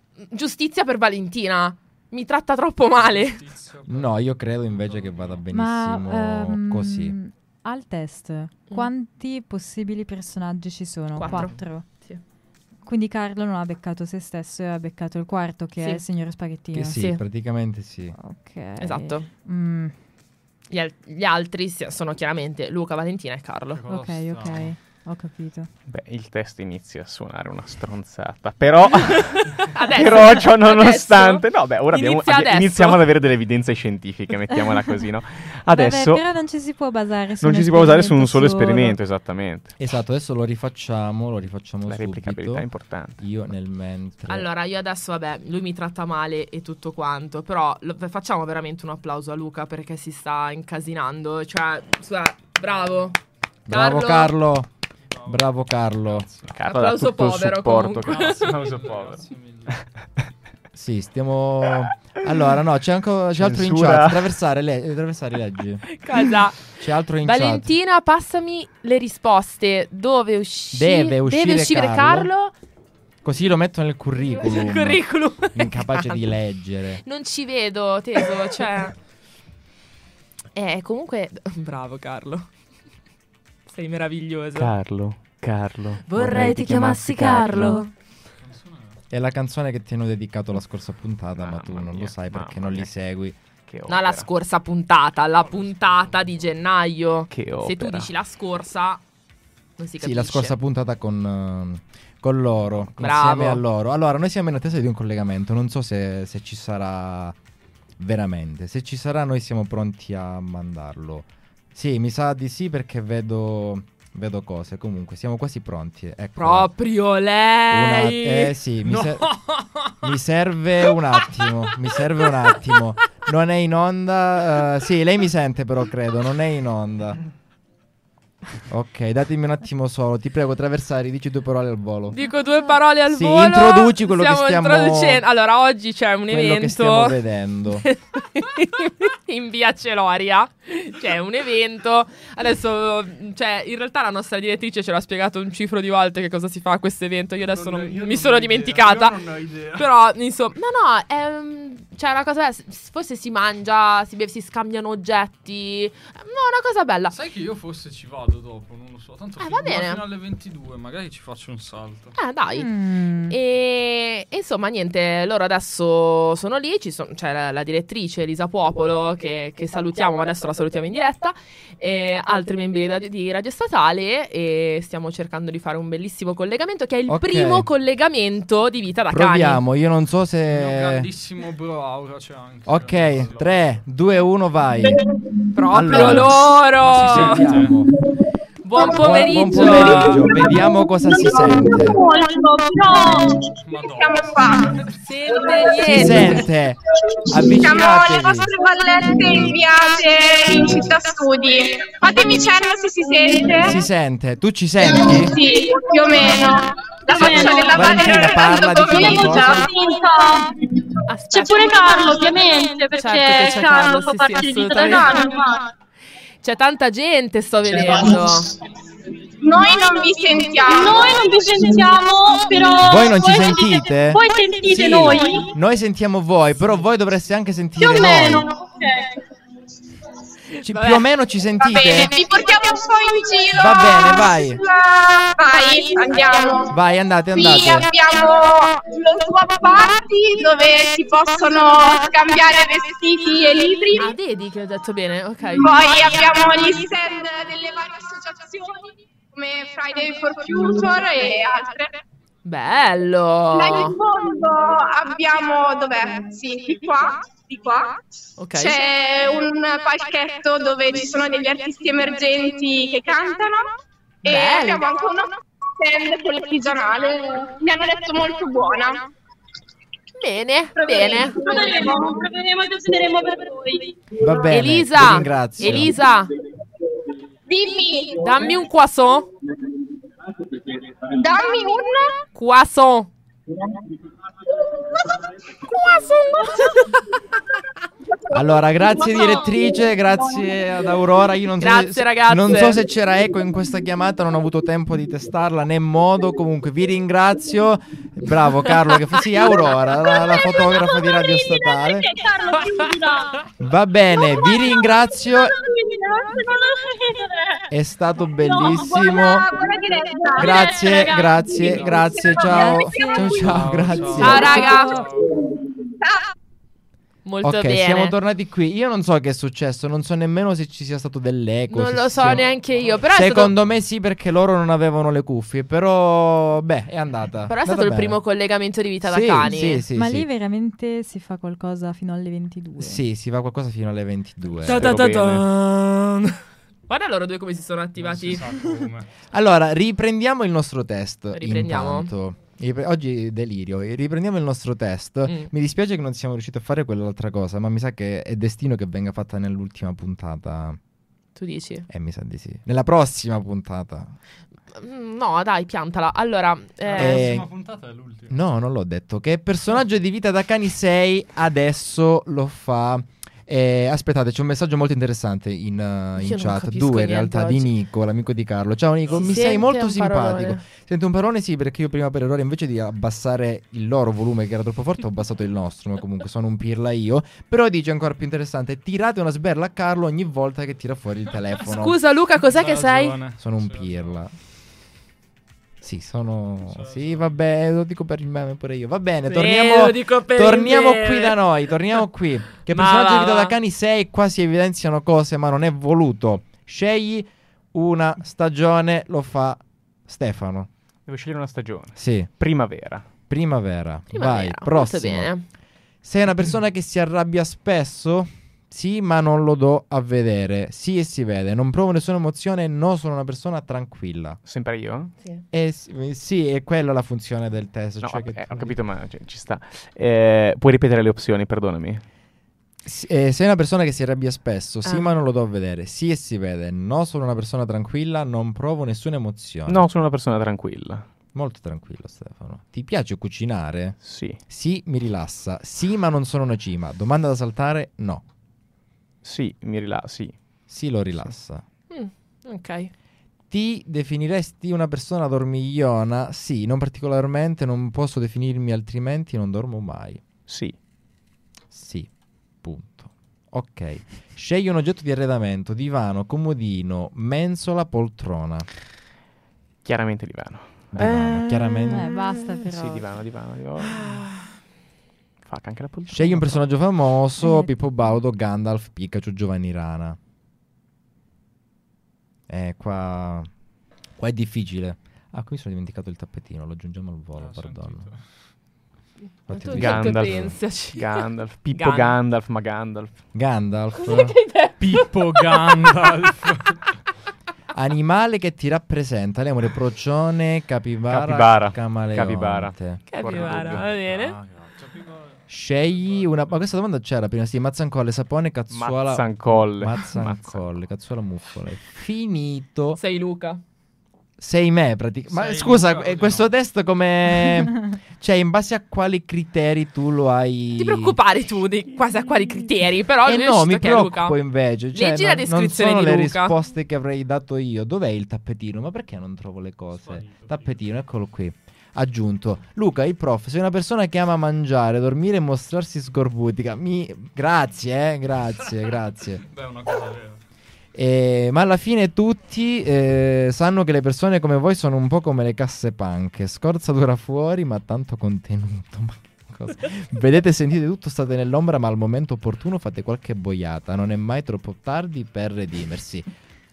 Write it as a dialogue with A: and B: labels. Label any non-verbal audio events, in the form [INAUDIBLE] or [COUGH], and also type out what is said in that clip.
A: giustizia per Valentina. Mi tratta troppo male.
B: Tizio, però.
C: No, io credo invece che vada
D: Ma
C: benissimo
D: ehm,
C: così.
D: al test, quanti possibili personaggi ci sono?
A: Mm. Quattro. Sì.
D: Quindi Carlo non ha beccato se stesso e ha beccato il quarto, che
A: Sì.
D: è il signor Spaghettino.
C: Che sì,
A: Sì.
C: praticamente sì.
D: Ok.
A: Esatto.
D: Mm,
A: Gli, al- gli altri si- sono chiaramente Luca, Valentina e Carlo.
B: Che
E: [LAUGHS]
B: cosa
D: ok,
B: strana.
D: ok. Ho capito.
F: Beh, il test inizia a suonare una stronzata, però... [LAUGHS]
A: Adesso,
F: Però ciò nonostante...
A: adesso.
F: No, beh, ora abbiamo-
A: Inizia
F: abbi-
A: adesso.
F: iniziamo ad avere delle evidenze scientifiche, mettiamola così, no? Adesso
D: Vabbè, però non ci si può basare su
F: non
D: un
F: ci si può usare su un solo
D: esperimento
F: esperimento, esattamente.
C: Esatto, adesso lo rifacciamo, lo rifacciamo
F: La replicabilità
C: subito.
F: è importante.
C: Io nel mentre.
A: Allora, io adesso, vabbè, lui mi tratta male e tutto quanto. Però lo- facciamo veramente un applauso a Luca perché si sta incasinando. Cioè, scusa, bravo.
C: Bravo Carlo. Bravo Carlo.
B: Grazie.
F: Carlo dà
A: Applauso
F: tutto il
A: povero,
F: supporto.
A: comunque.
F: che-
C: [LAUGHS]
B: Grazie
F: [LAUGHS] Applauso
B: mille,
F: povero.
B: grazie mille.
C: Sì, stiamo Allora, no, c'è anche c'è altro in
F: Censura.
C: chat, attraversare le attraversare i leggi.
A: [LAUGHS] Casa.
C: C'è altro in chat.
A: Valentina, passami le risposte. Dove usci-
C: Deve uscire
A: Carlo?
C: Così lo metto nel curriculum.
A: Il [LAUGHS] curriculum.
C: Incapace
A: [LAUGHS]
C: di leggere.
A: Non ci vedo, Teso, cioè... [LAUGHS] Eh, comunque... [LAUGHS] Bravo, Carlo. Sei meraviglioso.
F: Carlo, Carlo.
B: Non so, eh,
C: È la canzone che ti hanno dedicato la scorsa puntata, ma
F: Mamma
C: tu non
F: mia,
C: lo sai
F: mamma
C: perché non li
F: mia.
C: segui.
F: Che
A: No, la
F: opera.
A: scorsa puntata, la puntata di gennaio.
F: Che
A: Se tu
F: opera.
A: dici la scorsa, non si capisce.
C: Sì, la scorsa puntata con, ehm, con loro,
A: Bravo.
C: insieme a loro. Allora, noi siamo in attesa di un collegamento, non so se, se ci sarà veramente. Se ci sarà noi siamo pronti a mandarlo. Sì, mi sa di sì perché vedo, vedo cose, comunque siamo quasi pronti. Eccola.
A: Proprio lei!
C: Una- eh sì, mi
A: No.
C: ser-
A: [LAUGHS]
C: Mi serve un attimo, mi serve un attimo. Non è in onda. eh, sì, lei mi sente però, credo, non è in onda. Ok, datemi un attimo solo, ti prego, traversare, dici due parole al volo.
A: Dico due parole al
C: Sì,
A: volo.
C: introduci quello che stiamo-
A: introducendo. Allora, oggi c'è un
C: Quello che stiamo
A: evento [LAUGHS]
C: vedendo.
A: in via Celoria. C'è un evento. Adesso, cioè, in realtà la nostra direttrice ce l'ha spiegato un cifro di volte che cosa si fa a questo evento. Io adesso
B: Non-
A: non-
B: io
A: mi
B: non
A: sono
B: ho idea,
A: dimenticata.
B: io non ho idea.
A: Però, insomma, no, no, è, mm, cioè, una cosa. s- Forse si mangia, si beve, si scambiano oggetti. No, una cosa bella.
B: Sai che io forse ci vado dopo, non lo so. Tanto
A: Eh, va
B: fino-
A: bene.
B: fino alle 22, magari ci faccio un salto.
A: Eh, dai.
D: Mm.
A: E e insomma, niente, loro adesso sono lì, ci son- c'è la, la direttrice Elisa Popolo che, che salutiamo, ma adesso la salutiamo in diretta, e altri membri di Radio, di Radio Statale e stiamo cercando di fare un bellissimo collegamento che è il
C: Ok.
A: primo collegamento di Vita da Cani.
C: Proviamo, io non so
B: Il mio
C: se...
B: grandissimo bro Aura c'è anche.
C: Eh. Ok, 3, 2, 1, vai.
A: Proprio
C: Allora.
B: Ma si sente?
A: loro!
C: Sentiamo.
A: Buon
C: Buon-
A: pomeriggio!
C: Buon pomeriggio, vediamo cosa si sente.
G: molto,
B: Madonna.
G: però siamo qua.
A: Sente
C: Si
A: niente.
C: sente.
G: Siamo le
C: Avvicinatevi.
G: vostre ballette inviate in città studi. Fatemi cenno se si sente.
C: Si sente, tu ci senti?
G: Sì, più o meno. La faccia della
C: Valentina,
G: Valeria
C: parla, dici
G: tanto come
C: qualcosa.
G: già.
A: Aspetta.
G: Carlo, ovviamente,
A: perché certo che c'è Carlo, Carlo fa sì, parte sì, di Vita da assolutamente. C'è tanta gente, sto vedendo.
G: Noi non vi sentiamo.
H: Noi non vi sentiamo, però.
C: Voi non ci
H: voi
C: sentite?
H: Voi sentite
C: Sì.
H: noi?
C: Noi sentiamo voi, però voi dovreste anche sentire
H: Più o
C: noi.
H: meno.
C: Ci-
A: Vabbè.
C: più o meno ci
G: Va bene,
C: sentite?
G: vi portiamo un po' in giro.
C: Va bene, vai.
G: Vai, andiamo.
C: Vai, andate,
G: Qui
C: andate.
G: abbiamo lo swap party dove si possono scambiare vestiti e libri.
A: Ah, vedi che ho detto bene, ok.
G: Poi abbiamo gli stand delle varie associazioni come Friday for Future e altre. Là in
A: Bello!
G: fondo abbiamo dov'è? Sì, di qua, di qua.
A: Ok.
G: C'è un palchetto dove ci sono degli artisti emergenti che cantano e
A: Bello.
G: abbiamo anche uno stand con l'artigianale. Mi hanno detto molto buona.
A: Bene, bene.
H: Proveremo, proveremo e decideremo per voi.
C: Va bene. ti
A: Elisa,
C: ringrazio.
A: Elisa,
G: Dimmi,
A: dammi un croissant.
G: dammi un...
A: Croissant.
C: Allora, grazie direttrice, grazie ad Aurora. Io non so
A: Grazie,
C: se,
A: ragazze.
C: Non so se c'era eco in questa chiamata, non ho avuto tempo di testarla né modo. Comunque vi ringrazio. Bravo Carlo che fa sì Aurora, la, la fotografa di Radio Statale.
H: Perché Carlo chiuda?
C: Va bene, vi
H: Non
C: ringrazio.
H: chiudere.
C: È stato
H: No,
C: bellissimo.
H: buona-
G: buona diretta.
C: Grazie,
H: ragazzi.
C: grazie, grazie. Ciao. Ciao,
D: Grazie.
C: ciao, grazie.
A: Ciao, raga. Molto
C: Ok,
A: bene.
C: siamo tornati qui. Io non so che è successo, non so nemmeno se ci sia stato dell'eco.
A: non
C: se
A: lo
C: ci
A: so
C: sia-
A: neanche io, però è stato,
C: Secondo me sì, perché loro non avevano le cuffie. Però, beh, è andata.
A: però è stato il primo collegamento di vita da cani.
C: Sì, sì,
D: Ma
C: sì.
D: lì veramente si fa qualcosa fino alle 22.
C: Sì, si fa qualcosa fino alle 22.
F: Ta- ta- ta- ta.
A: Guarda loro due come si sono
B: Non si
A: attivati.
B: sa come.
C: Allora, riprendiamo il nostro test.
A: Riprendiamo?
C: intanto. Ripre- Oggi delirio. Riprendiamo il nostro test.
A: Mm.
C: Mi dispiace che non siamo riusciti a fare quell'altra cosa, ma mi sa che è destino che venga fatta nell'ultima puntata.
A: Tu dici?
C: Eh, mi sa di sì. Nella prossima puntata.
A: Mm, No, dai, piantala. Allora, eh,
B: La
C: Eh,
B: prossima puntata è l'ultima.
C: No, non l'ho detto. Che personaggio di vita da cani 6 adesso lo fa. Eh, aspettate, c'è un messaggio molto interessante in, eh, in
A: Io non
C: chat.
A: capisco
C: Due in
A: niente
C: realtà
A: oggi.
C: di Nico, l'amico di Carlo. Ciao Nico,
A: si
C: mi sei
A: sente
C: molto
A: un
C: simpatico.
A: parolone.
C: Sento un parolone sì, perché io prima per errore invece di abbassare il loro volume che era troppo forte ho abbassato il nostro, ma comunque sono un pirla io. Però dice ancora più interessante, tirate una sberla a Carlo ogni volta che tira fuori il telefono.
A: Scusa Luca, cos'è
B: Ha
A: che sei?
B: ragione.
C: Sono un
B: Sì.
C: pirla. Sì, sono.
B: Sì,
C: Sì,
B: sì.
C: vabbè, lo dico per il meme pure io. Va bene,
A: Eh,
C: torniamo.
A: lo dico per
C: Torniamo
A: me.
C: qui da noi, torniamo
A: [LAUGHS]
C: qui. Che
A: Ma
C: personaggio
A: va,
C: di vita
A: va.
C: da cani sei? Qua si evidenziano cose, ma non è voluto. Scegli una stagione, lo fa Stefano.
F: Devo scegliere una stagione.
C: Sì,
F: Primavera.
C: primavera. Vai,
A: Primavera, molto
C: prossimo.
A: bene.
C: Sei una persona che si arrabbia spesso? Sì, ma non lo do a vedere. Sì, e si vede. Non provo nessuna emozione. No, sono una persona tranquilla.
F: Sempre io?
C: Eh, sì, eh, sì, è quella la funzione del test.
F: No,
C: cioè
F: ho,
C: che
F: eh,
C: tu-
F: ho capito, ma cioè, ci sta. Eh, puoi ripetere le opzioni, perdonami.
C: S- eh, sei una persona che si arrabbia spesso, sì
A: Ah.
C: ma non lo do a vedere, sì e si vede, no sono una persona tranquilla, non provo nessuna emozione.
F: No, sono una persona tranquilla.
C: Molto tranquillo Stefano. Ti piace cucinare?
F: Sì.
C: Sì, mi rilassa, sì ma non sono una cima, domanda da saltare? No,
F: Sì, mi rilassa, sì.
C: sì lo rilassa.
A: Mm, ok.
C: Ti definiresti una persona dormigliona? Sì, non particolarmente, non posso definirmi altrimenti, non dormo mai.
F: Sì.
C: Sì, punto. Ok. Scegli un oggetto di arredamento, divano, comodino, mensola, poltrona.
F: Chiaramente divano.
C: Divano,
F: Eh,
C: chiaramente.
D: Eh, basta però.
F: Sì, divano, divano, divano. Fuck, anche la poltrona.
C: Scegli un personaggio famoso,
D: Eh.
C: Pippo Baudo, Gandalf, Pikachu, Giovanni Rana. Eh, qua... Qua è difficile. Ah, qui mi sono dimenticato il tappetino, lo aggiungiamo al volo,
B: Ah,
C: perdono.
B: sentito.
A: Ma
C: Infatti
A: tu
C: ho detto-
A: niente
F: Gandalf.
A: pensaci. [LAUGHS]
F: Gandalf, Pippo
A: Gan-
F: Gandalf, ma Gandalf.
C: Gandalf,
B: Pippo
A: [LAUGHS]
B: Gandalf.
C: animale che ti rappresenta, lemure, procione, capibara,
F: Capibara.
C: camaleonte.
F: Capibara.
A: Capivara,
F: Guarda,
A: va bene.
B: Ah, cazzo, Pippo-
C: Scegli una. Ma questa domanda c'era prima. Sì, Mazzancolle, Sapone, Cazzuola.
F: Mazzancolle.
C: Mazzancolle, Cazzuola, Muffola. Finito.
A: Sei Luca.
C: Sei me, praticamente. Ma
B: Sei
C: scusa,
B: Luca,
C: eh,
B: no?
C: questo testo come. cioè, in base a quali criteri tu lo hai.
A: Ti preoccupare tu di quasi a quali criteri, però
C: Eh
A: lui è
C: no,
A: uscito
C: mi
A: che è Luca.
C: preoccupo invece. Cioè,
A: Leggi
C: non,
A: la descrizione
C: non sono
A: di
C: le
A: Luca.
C: risposte che avrei dato io. Dov'è il tappetino? Ma perché non trovo le cose?
B: Sparito.
C: tappetino, eccolo qui. Aggiunto. Luca, il prof, sei una persona che ama mangiare, dormire e mostrarsi scorbutica. Mi... Grazie, eh,
A: [LAUGHS]
C: grazie, grazie.
B: Beh, è una cosa vera.
C: Eh, ma alla fine tutti eh, sanno che le persone come voi sono un po' come le casse panche. Scorza dura fuori, ma tanto contenuto. [LAUGHS] Ma che cosa? Vedete, sentite tutto, state nell'ombra, ma al momento opportuno fate qualche boiata. Non è mai troppo tardi per redimersi.